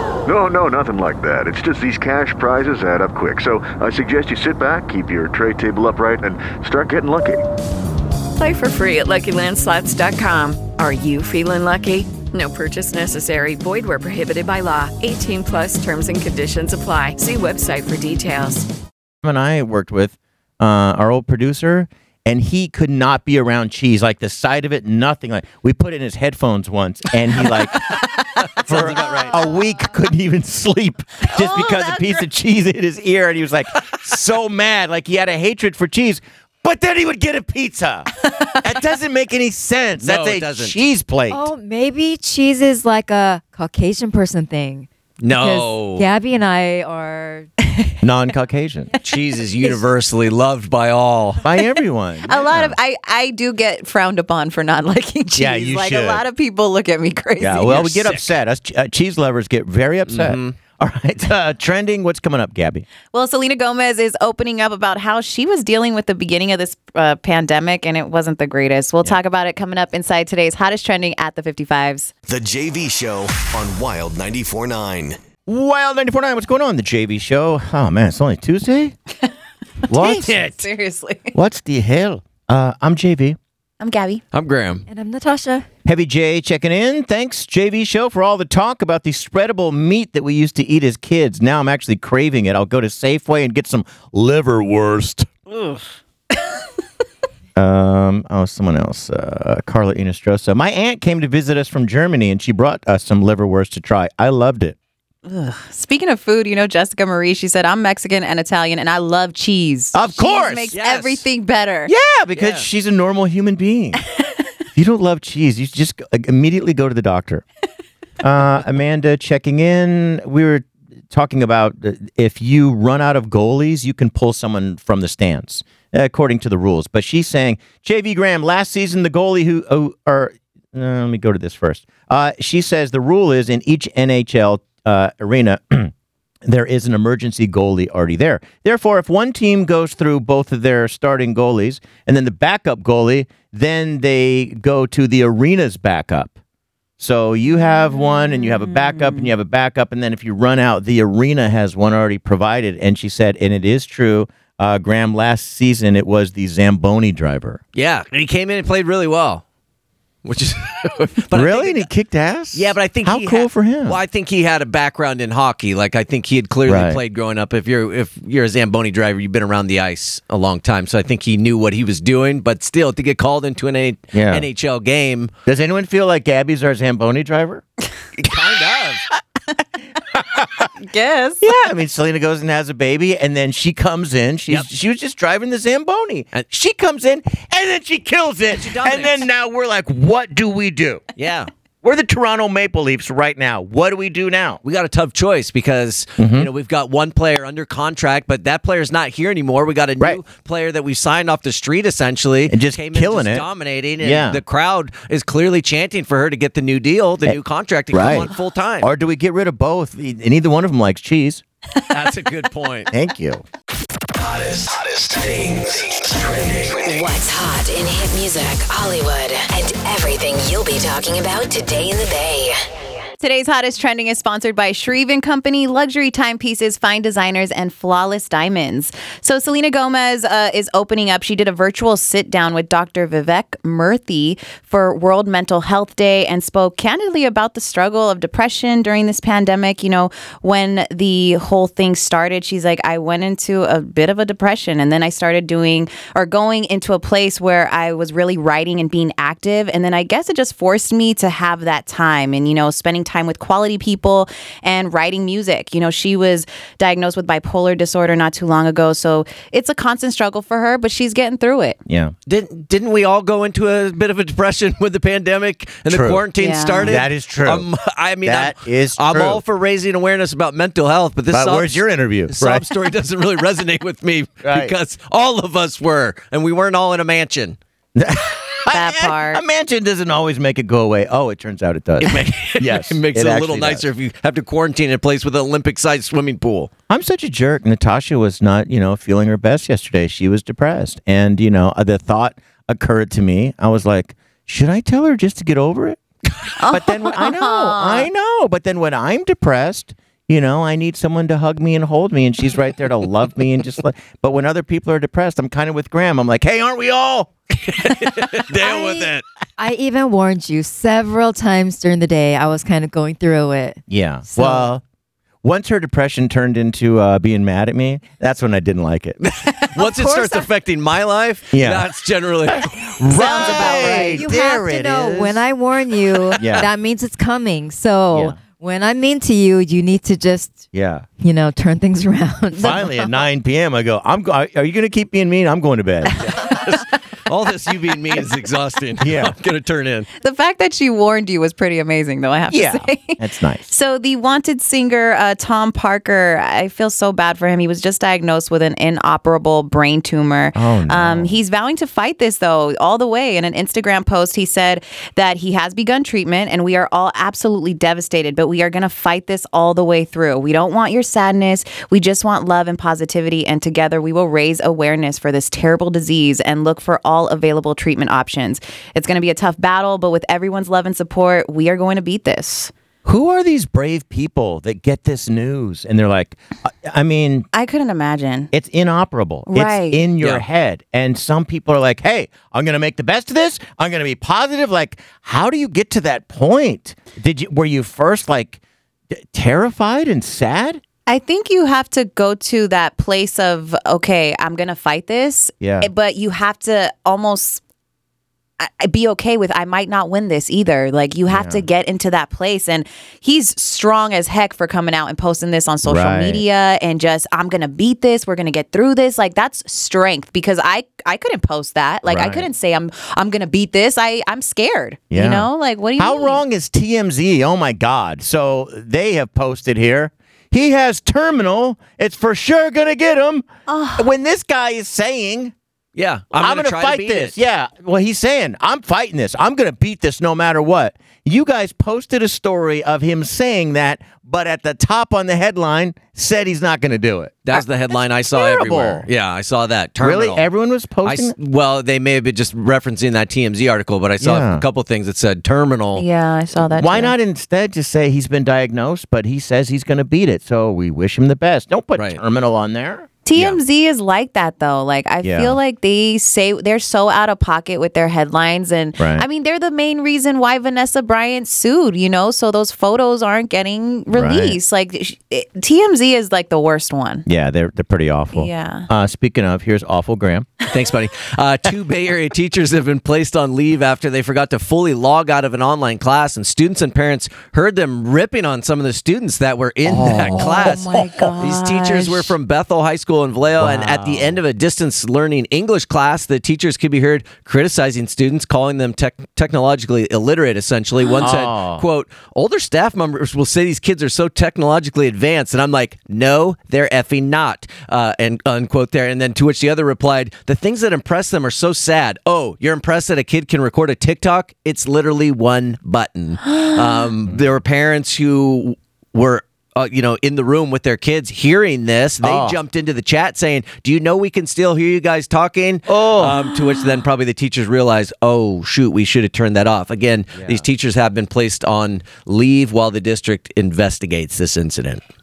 No, no, nothing like that. It's just these cash prizes add up quick. So I suggest you sit back, keep your tray table upright, and start getting lucky. Play for free at LuckyLandSlots.com. Are you feeling lucky? No purchase necessary. Void where prohibited by law. 18 plus terms and conditions apply. See website for details. and I worked with, uh, our old producer, and he could not be around cheese. Like the sight of it, nothing. Like we put it in his headphones once, and he like for a week couldn't even sleep just because a piece of cheese hit his ear, and he was like so mad. Like he had a hatred for cheese. But then he would get a pizza. that doesn't make any sense. No, That's it a doesn't. cheese plate. Oh, maybe cheese is like a Caucasian person thing. No. Oh. Because Gabby and I are. Non-Caucasian. Cheese is universally loved by all. By everyone. A lot of I I do get frowned upon for not liking cheese. Yeah, you like should. a lot of people look at me crazy. Yeah, well, we get upset. Us uh, cheese lovers get very upset. Mm-hmm. All right, uh, trending. What's coming up, Gabby? Well, Selena Gomez is opening up about how she was dealing with the beginning of this uh, pandemic and it wasn't the greatest. We'll talk about it coming up inside today's hottest trending at the 55s. The JV Show on Wild 94.9. Wild 94.9, what's going on? The JV show. Oh, man, it's only Tuesday? what? Seriously. What's the hell? Uh, I'm JV. I'm Gabby. I'm Graham. And I'm Natasha. Heavy J checking in. Thanks, JV Show, for all the talk about the spreadable meat that we used to eat as kids. Now I'm actually craving it. I'll go to Safeway and get some liverwurst. Um, oh, someone else. Uh, Carla Inostrosa. My aunt came to visit us from Germany, and she brought us some liverwurst to try. I loved it. Ugh. Speaking of food, you know Jessica Marie. She said, "I'm Mexican and Italian, and I love cheese. Of course. makes Yes. everything better. Yeah, because she's a normal human being. if you don't love cheese, you should just go- like, immediately go to the doctor. Uh, Amanda checking in. We were talking about uh, if you run out of goalies, you can pull someone from the stands according to the rules. But she's saying JV Graham last season the goalie who who- or uh, let me go to this first. Uh, she says the rule is in each NHL uh, arena. there is an emergency goalie already there. Therefore, if one team goes through both of their starting goalies and then the backup goalie, then they go to the arena's backup. So you have one and you have a backup and you have a backup. And then if you run out, the arena has one already provided. And she said, and it is true, uh, Graham, last season it was the Zamboni driver. Yeah, and he came in and played really well. Which is but really? And he kicked ass? Yeah, but I think How he cool had- for him. Well, I think he had a background in hockey. Like I think he had clearly Right. played growing up. If you're if you're a Zamboni driver, you've been around the ice a long time. So I think he knew what he was doing. But still, to get called into an A- Yeah. NHL game, Does anyone feel like Gabby's our Zamboni driver? Guess. Yeah, I mean, Selena goes and has a baby, and then she comes in. She's, She was just driving the Zamboni. Uh, she comes in, and then she kills it. and then now we're like, what do we do? Yeah. We're the Toronto Maple Leafs right now. What do we do now? Mm-hmm. We got a tough choice because you know we've got one player under contract, but that player's not here anymore. We got a new player that we signed off the street essentially, and just came killing in, just it. dominating. And Yeah. the crowd is clearly chanting for her to get the new deal, the new contract, and come on full time. Eh, Or do we get rid of both? E- And either one of them likes cheese. That's a good point. Thank you. Hottest, hottest things, things trending. What's hot in hit music, Hollywood, and everything you'll be talking about today in the Bay. Today's hottest trending is sponsored by Shreve and Company, luxury timepieces, fine designers, and flawless diamonds. So Selena Gomez uh, is opening up. She did a virtual sit down with Dr. Vivek Murthy for World Mental Health Day and spoke candidly about the struggle of depression during this pandemic. You know, when the whole thing started, she's like, I went into a bit of a depression, and then I started doing or going into a place where I was really writing and being active, and then I guess it just forced me to have that time and you know spending time with quality people and writing music you know she was diagnosed with bipolar disorder not too long ago so it's a constant struggle for her but she's getting through it Yeah. Didn't didn't we all go into a bit of a depression when the pandemic and True. the quarantine Yeah. started? That is true. Um, I mean, That I'm, is I'm true. all for raising awareness about mental health, but this But sob, where's your interview? this sob Right. story doesn't really resonate with me Right. because all of us were, and we weren't all in a mansion. that part. A mansion doesn't always make it go away. Oh, it turns out it does. yes. it makes it, a little actually nicer if you have to quarantine in a place with an Olympic-sized swimming pool. I'm such a jerk. Natasha was not, you know, feeling her best yesterday. She was depressed. And, you know, the thought occurred to me. I was like, should I tell her just to get over it? but then when- I know, I know. But then when I'm depressed, you know, I need someone to hug me and hold me, and she's right there to love me and just. Let, but when other people are depressed, I'm kind of with Graham. I'm like, hey, aren't we all? Deal with it. I even warned you several times during the day. I was kind of going through it. Yeah. Well, once her depression turned into uh, being mad at me, that's when I didn't like it. Once it starts affecting my life, Yeah. that's generally right. You have to know when I warn you, Yeah. that means it's coming. So when I'm mean to you, you need to just, Yeah. you know, turn things around. Finally, at 9 p.m., I go, "I'm. Go- are you going to keep being mean? I'm going to bed." all this you being mean is exhausting. Yeah. I'm gonna turn in. the fact that she warned you was pretty amazing though i have Yeah. to say That's nice. So the wanted singer uh, Tom Parker, I feel so bad for him. He was just diagnosed with an inoperable brain tumor. Oh, no. um, he's vowing to fight this though all the way. In an Instagram post, he said that he has begun treatment, and we are all absolutely devastated. But we are going to fight this all the way through. We don't want your sadness. We just want love and positivity, and together we will raise awareness for this terrible disease and look for all available treatment options. It's going to be a tough battle, but with everyone's love and support, we are going to beat this. Who are these brave people that get this news and they're like, I, I mean, I couldn't imagine. It's inoperable. Right. It's in your Yeah. head. And some people are like, hey, I'm going to make the best of this. I'm going to be positive. Like, how do you get to that point? Did you, were you first like t- terrified and sad? I think you have to go to that place of okay, I'm gonna fight this. eh, Yeah. But you have to almost I- I- be okay with I might not win this either. Like you have to get into that place, and he's strong as heck for coming out and posting this on social Right. media and just I'm gonna beat this. We're gonna get through this. Like that's strength because I I couldn't post that. Like Right. I couldn't say I'm I'm gonna beat this. I I'm scared. Yeah. You know, like what do you How wrong is TMZ? Oh my God. So they have posted here. He has terminal. It's for sure going to get him. When this guy is saying, Yeah, I'm, I'm, going to try fight beat this. it. Yeah. Well, he's saying, I'm fighting this. I'm going to beat this no matter what. You guys posted a story of him saying that, but at the top on the headline said he's not going to do it. That's the headline I saw terrible. everywhere. Yeah, I saw that. Terminal. Really? Everyone was I posting s- well, they may have been just referencing that TMZ article, but I saw Yeah. a couple things that said terminal. Yeah, I saw that. Why too. not instead just say he's been diagnosed, but he says he's going to beat it? So we wish him the best. Don't put terminal on there. TMZ is like that though. Like I Yeah. feel like they say they're so out of pocket with their headlines and Right. I mean they're the main reason why Vanessa Bryant sued, you know? So those photos aren't getting released. Like sh- it, TMZ is like the worst one. Yeah, they're they're pretty awful. Yeah. Uh, speaking of, here's awful Graham. Thanks, buddy. Uh, two Bay Area teachers have been placed on leave after they forgot to fully log out of an online class, and students and parents heard them ripping on some of the students that were in that class. Oh my god. These teachers were from Bethel High School in Vallejo, and at the end of a distance learning English class, the teachers could be heard criticizing students, calling them tech technologically illiterate, essentially. One Oh. said, quote, older staff members will say these kids are so technologically advanced, and I'm like, no, they're effing not, uh, and unquote there. And then to which the other replied, the things that impress them are so sad. Oh, you're impressed that a kid can record a TikTok? It's literally one button. um, there were parents who were uh, you know, in the room with their kids hearing this, they Oh. jumped into the chat saying, Do you know we can still hear you guys talking? Oh. Um, to which then probably the teachers realized, Oh, shoot, we should have turned that off. Again, these teachers have been placed on leave while the district investigates this incident.